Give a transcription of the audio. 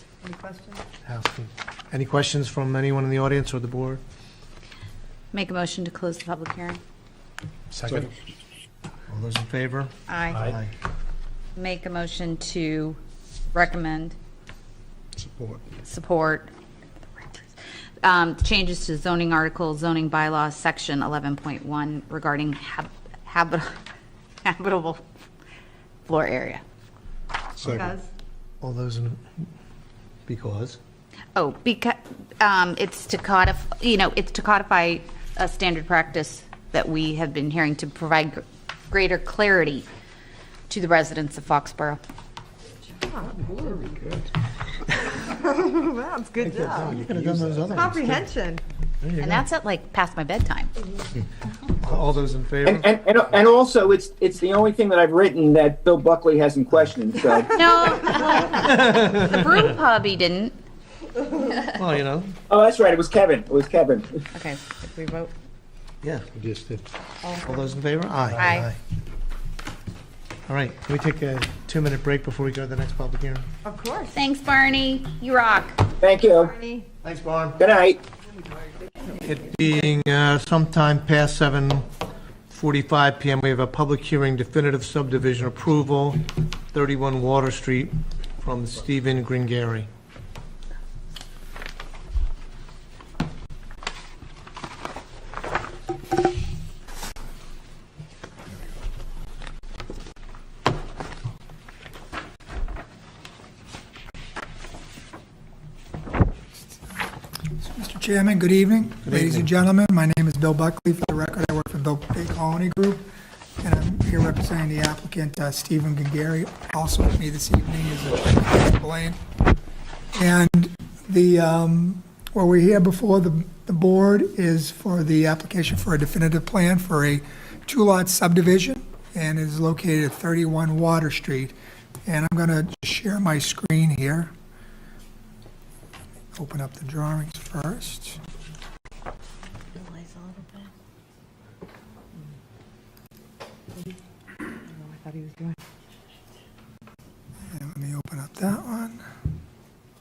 Any questions? housekeeping. Any questions from anyone in the audience or the board? Make a motion to close the public hearing. Second. All those in favor? Aye. Aye. Make a motion to recommend Support. support um, changes to zoning article, zoning bylaw, section 11.1 regarding hab- habit- habitable floor area. Second. All those in, because? Oh, because, it's to codify, you know, it's to codify a standard practice that we have been hearing to provide gr- greater clarity to the residents of Foxborough. Wow, it's good job. You could have done those other ones. Comprehension. And that's at like past my bedtime. All those in favor? And, and, and also, it's, it's the only thing that I've written that Bill Buckley hasn't questioned, so. No, the brew pub, he didn't. Well, you know, Oh, that's right, it was Kevin, it was Kevin. Okay, we vote? yeah. Just did. All those in favor? Aye. Aye. All right, can we take a two-minute break before we go to the next public hearing? Of course. Thanks, Barney. You rock. Thank you, Barney. Thanks, Barn. good night. It being uh, sometime past 7:45 PM, we have a public hearing definitive subdivision approval, 31 Water Street, from Stephen Gringari. Mr. Chairman, good evening. Ladies and gentlemen, my name is Bill Buckley. For the record, I work for Bill Bay Colony Group, and I'm here representing the applicant, uh, Stephen Gengary. Also with me this evening is uh, Blaine. And the, um, what we're here before the, the board is for the application for a definitive plan for a two-lot subdivision, and is located at 31 Water Street. And I'm going to share my screen here open up the drawings first. Oh, I thought he was doing.